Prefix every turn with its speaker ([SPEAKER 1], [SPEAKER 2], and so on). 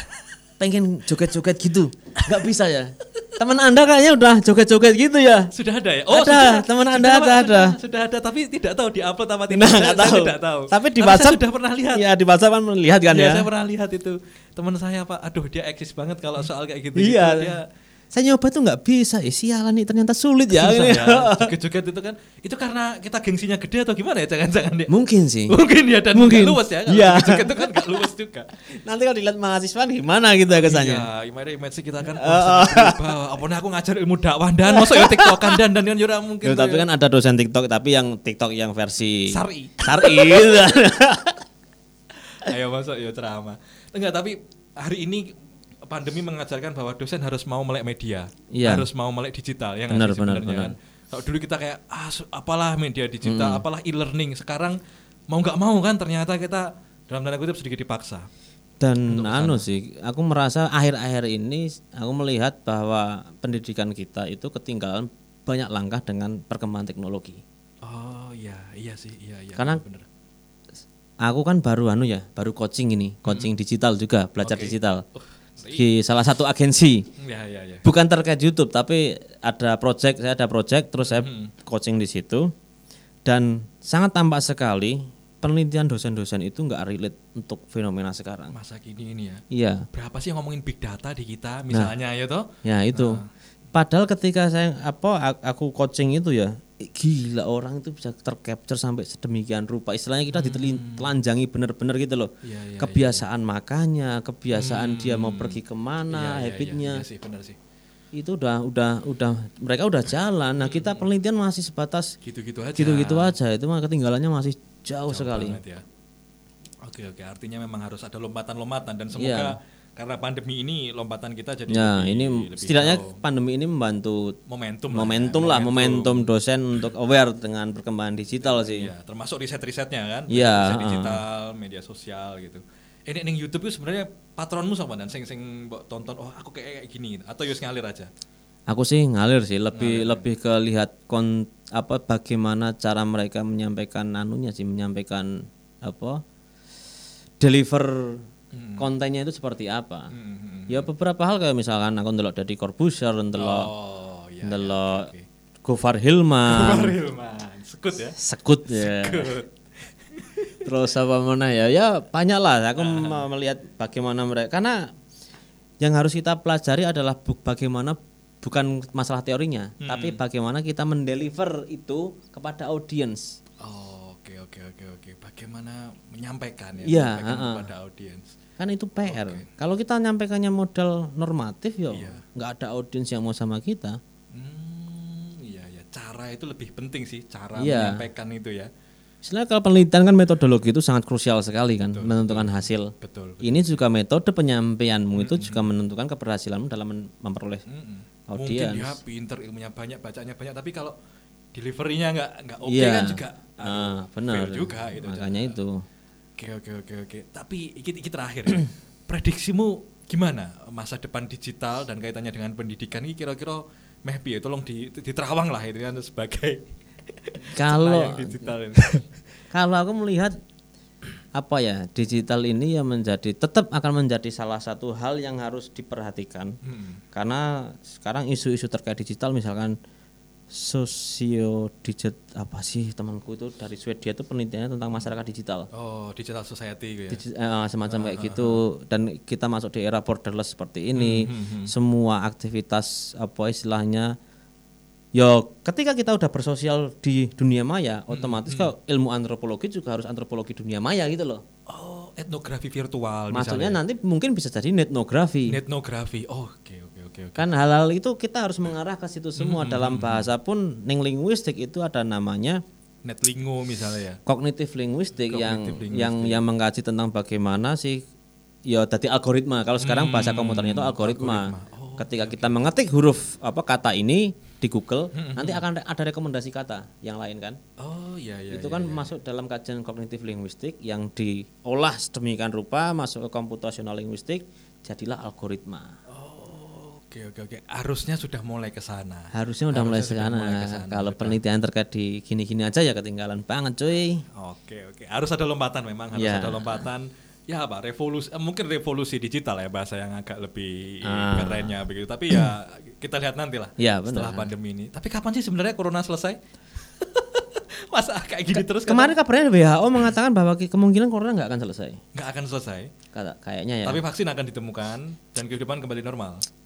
[SPEAKER 1] Pengen joget-joget gitu, nggak bisa ya. Teman Anda kayaknya udah joget-joget gitu ya.
[SPEAKER 2] Sudah ada ya?
[SPEAKER 1] Ada,
[SPEAKER 2] sudah.
[SPEAKER 1] teman
[SPEAKER 2] Sudah,
[SPEAKER 1] Anda
[SPEAKER 2] Pak,
[SPEAKER 1] ada, ada.
[SPEAKER 2] Sudah, sudah ada, tapi tidak tahu di-upload apa tidak.
[SPEAKER 1] Nah,
[SPEAKER 2] Saya-
[SPEAKER 1] nggak
[SPEAKER 2] saya
[SPEAKER 1] tahu.
[SPEAKER 2] Tidak tahu.
[SPEAKER 1] Tapi di
[SPEAKER 2] Tapi saya
[SPEAKER 1] WhatsApp
[SPEAKER 2] sudah pernah lihat.
[SPEAKER 1] Iya, di WhatsApp kan melihat kan
[SPEAKER 2] Iya,
[SPEAKER 1] ya.
[SPEAKER 2] saya pernah lihat itu. Teman saya, Pak, aduh dia eksis banget kalau soal kayak gitu.
[SPEAKER 1] Iya.
[SPEAKER 2] Dia
[SPEAKER 1] Saya nyoba tuh nggak bisa. Eh, sialan nih ternyata sulit ya.
[SPEAKER 2] susah
[SPEAKER 1] Ini.
[SPEAKER 2] ya. Joget-joget itu kan. Itu karena kita gengsinya gede atau gimana ya? Jangan-jangan ya.
[SPEAKER 1] Mungkin sih.
[SPEAKER 2] Mungkin ya dan
[SPEAKER 1] Mungkin.
[SPEAKER 2] nggak luas ya. Kalau
[SPEAKER 1] Iya.
[SPEAKER 2] Joget itu kan nggak luas juga.
[SPEAKER 1] Nanti kalau dilihat mahasiswa gimana gitu ya kesannya.
[SPEAKER 2] Iya, image image kita kan
[SPEAKER 1] Oh.
[SPEAKER 2] wah, sangat berubah. Apa nih aku ngajar ilmu dakwah dan masa ya TikTokan dan dan kan ora mungkin.
[SPEAKER 1] Ya,
[SPEAKER 2] tuh
[SPEAKER 1] tapi
[SPEAKER 2] ya.
[SPEAKER 1] kan ada dosen TikTok tapi yang TikTok yang versi
[SPEAKER 2] Sari.
[SPEAKER 1] Sari.
[SPEAKER 2] Ayo masuk ya ceramah. Enggak, tapi hari ini pandemi mengajarkan bahwa dosen harus mau melek media,
[SPEAKER 1] Iya.
[SPEAKER 2] harus mau melek digital yang
[SPEAKER 1] Benar, benar, Hmm.
[SPEAKER 2] kan. Kalau dulu kita kayak ah su- apalah media digital, apalah e-learning. Sekarang mau nggak mau kan ternyata kita dalam tanda kutip sedikit dipaksa.
[SPEAKER 1] Dan anu sih, aku merasa akhir-akhir ini aku melihat bahwa pendidikan kita itu ketinggalan banyak langkah dengan perkembangan teknologi.
[SPEAKER 2] Oh iya, iya sih, iya iya.
[SPEAKER 1] Karena-
[SPEAKER 2] benar.
[SPEAKER 1] Aku kan baru anu ya, baru coaching ini, coaching digital juga, belajar digital. di salah satu agensi
[SPEAKER 2] Ya ya ya.
[SPEAKER 1] bukan terkait YouTube tapi ada project saya ada project terus saya coaching di situ dan sangat tampak sekali penelitian dosen-dosen itu nggak relate untuk fenomena sekarang
[SPEAKER 2] Masa kini ini ya.
[SPEAKER 1] iya
[SPEAKER 2] Berapa sih yang ngomongin big data di kita misalnya ya toh?
[SPEAKER 1] ya itu padahal ketika saya apa a- aku coaching itu ya eh, gila orang itu bisa tercapture sampai sedemikian rupa istilahnya kita ditelanjangi bener-bener gitu loh
[SPEAKER 2] Hmm. Iya iya. Hmm.
[SPEAKER 1] kebiasaan makannya kebiasaan dia mau pergi kemana
[SPEAKER 2] iya,
[SPEAKER 1] habitnya
[SPEAKER 2] Iya sih benar sih.
[SPEAKER 1] itu udah udah udah mereka udah jalan nah kita
[SPEAKER 2] Hmm.
[SPEAKER 1] penelitian masih sebatas
[SPEAKER 2] Gitu-gitu aja.
[SPEAKER 1] gitu-gitu aja itu mah ketinggalannya masih jauh sekali
[SPEAKER 2] Nah. banget ya. Oke oke, artinya memang harus ada lompatan-lompatan dan semoga karena pandemi ini lompatan kita jadi lebih-
[SPEAKER 1] ya Iya. ini
[SPEAKER 2] lebih
[SPEAKER 1] setidaknya
[SPEAKER 2] jauh. Ya,
[SPEAKER 1] pandemi ini membantu
[SPEAKER 2] momentum lah.
[SPEAKER 1] momentum lah momentum dosen untuk aware dengan perkembangan digital sih
[SPEAKER 2] Iya, termasuk riset-risetnya kan.
[SPEAKER 1] Iya,
[SPEAKER 2] Riset digital, media sosial gitu. Ini ning YouTube itu sebenarnya patronmu sama dan sing sing mbok tonton oh aku kayak kayak gini atau yus ngalir aja.
[SPEAKER 1] aku sih ngalir sih lebih
[SPEAKER 2] ya.
[SPEAKER 1] lebih ke lihat kon apa bagaimana cara mereka menyampaikan anunya sih menyampaikan apa deliver kontennya itu seperti apa
[SPEAKER 2] Hmm, hmm.
[SPEAKER 1] ya beberapa hal kayak misalkan aku ndelok dari Corbusier ndelok
[SPEAKER 2] Oh, iya.
[SPEAKER 1] ndelok Gofar Hilman
[SPEAKER 2] Hilman, sekut ya.
[SPEAKER 1] sekut ya terus apa mana ya ya banyak lah aku mau melihat bagaimana mereka karena yang harus kita pelajari adalah bu- bagaimana bukan masalah teorinya tapi bagaimana kita mendeliver itu kepada audiens
[SPEAKER 2] Oh, oke oke oke oke. Bagaimana menyampaikan ya,
[SPEAKER 1] Iya,
[SPEAKER 2] menyampaikan
[SPEAKER 1] heeh.
[SPEAKER 2] kepada audiens.
[SPEAKER 1] kan itu PR kalau kita nyampaikannya model normatif ya nggak ada audiens yang mau sama kita
[SPEAKER 2] Hmm, iya ya. Cara itu lebih penting sih, cara
[SPEAKER 1] Iya.
[SPEAKER 2] menyampaikan itu ya.
[SPEAKER 1] Sebenarnya kalau penelitian kan metodologi itu sangat krusial sekali kan menentukan hasil.
[SPEAKER 2] Betul.
[SPEAKER 1] Ini juga metode penyampaianmu itu juga menentukan keberhasilanmu dalam men- memperoleh.
[SPEAKER 2] Mm-mm. Hmm, Mungkin
[SPEAKER 1] Audiens.
[SPEAKER 2] dia pinter ilmunya banyak, bacanya banyak, tapi kalau deliverynya nggak nggak oke
[SPEAKER 1] Iya.
[SPEAKER 2] kan juga.
[SPEAKER 1] Ah, benar.
[SPEAKER 2] fail juga gitu.
[SPEAKER 1] Makanya itu.
[SPEAKER 2] Oke oke oke oke. Tapi iki iki terakhir. ya. Prediksimu gimana masa depan digital dan kaitannya dengan pendidikan ini kira-kira meh piye tolong di diterawang lah itu kan sebagai
[SPEAKER 1] Kalau
[SPEAKER 2] layang digital ini.
[SPEAKER 1] kalau aku melihat apa ya digital ini ya menjadi tetap akan menjadi salah satu hal yang harus diperhatikan
[SPEAKER 2] Hmm.
[SPEAKER 1] karena sekarang isu-isu terkait digital misalkan sosio digit apa sih temanku itu dari Swedia itu penelitiannya tentang masyarakat digital
[SPEAKER 2] Oh, digital society gitu ya.
[SPEAKER 1] Digi- eh, semacam kayak gitu dan kita masuk di era borderless seperti ini semua aktivitas apa istilahnya yo ketika kita udah bersosial di dunia maya otomatis kalau ilmu antropologi juga harus antropologi dunia maya gitu loh
[SPEAKER 2] Oh, etnografi virtual
[SPEAKER 1] maksudnya
[SPEAKER 2] misalnya.
[SPEAKER 1] nanti mungkin bisa jadi netnografi
[SPEAKER 2] Etnografi. Oh, oke oke oke oke.
[SPEAKER 1] kan hal-hal itu kita harus mengarah ke situ semua dalam bahasa pun ning linguistik itu ada namanya
[SPEAKER 2] Netlingo misalnya ya.
[SPEAKER 1] kognitif linguistik yang yang yang mengkaji tentang bagaimana sih ya tadi algoritma kalau sekarang bahasa komputernya itu Hmm. algoritma, Oh, ketika kita mengetik huruf apa kata ini di Google nanti akan ada rekomendasi kata yang lain kan
[SPEAKER 2] Oh, iya iya.
[SPEAKER 1] itu kan masuk dalam kajian kognitif linguistik yang diolah sedemikian rupa masuk ke computational linguistik jadilah algoritma
[SPEAKER 2] Oke oke oke. Harusnya sudah mulai ke sana.
[SPEAKER 1] harusnya udah mulai sekarang kalau penelitian terkait di gini-gini aja ya ketinggalan banget cuy
[SPEAKER 2] Oke oke. Harus ada lompatan memang harus
[SPEAKER 1] Ya.
[SPEAKER 2] ada lompatan. Ya apa revolusi eh, mungkin revolusi digital ya bahasa yang agak lebih kerennya begitu. Tapi ya kita lihat nanti lah
[SPEAKER 1] Ya, Ah. benar.
[SPEAKER 2] setelah pandemi ini. Tapi kapan sih sebenarnya corona selesai? Masa kayak gini terus kan
[SPEAKER 1] kemarin kabarnya WHO mengatakan bahwa ke- kemungkinan corona nggak akan selesai
[SPEAKER 2] nggak akan selesai.
[SPEAKER 1] kata kayaknya ya.
[SPEAKER 2] Tapi
[SPEAKER 1] Tapi,
[SPEAKER 2] vaksin akan ditemukan dan kehidupan kembali normal.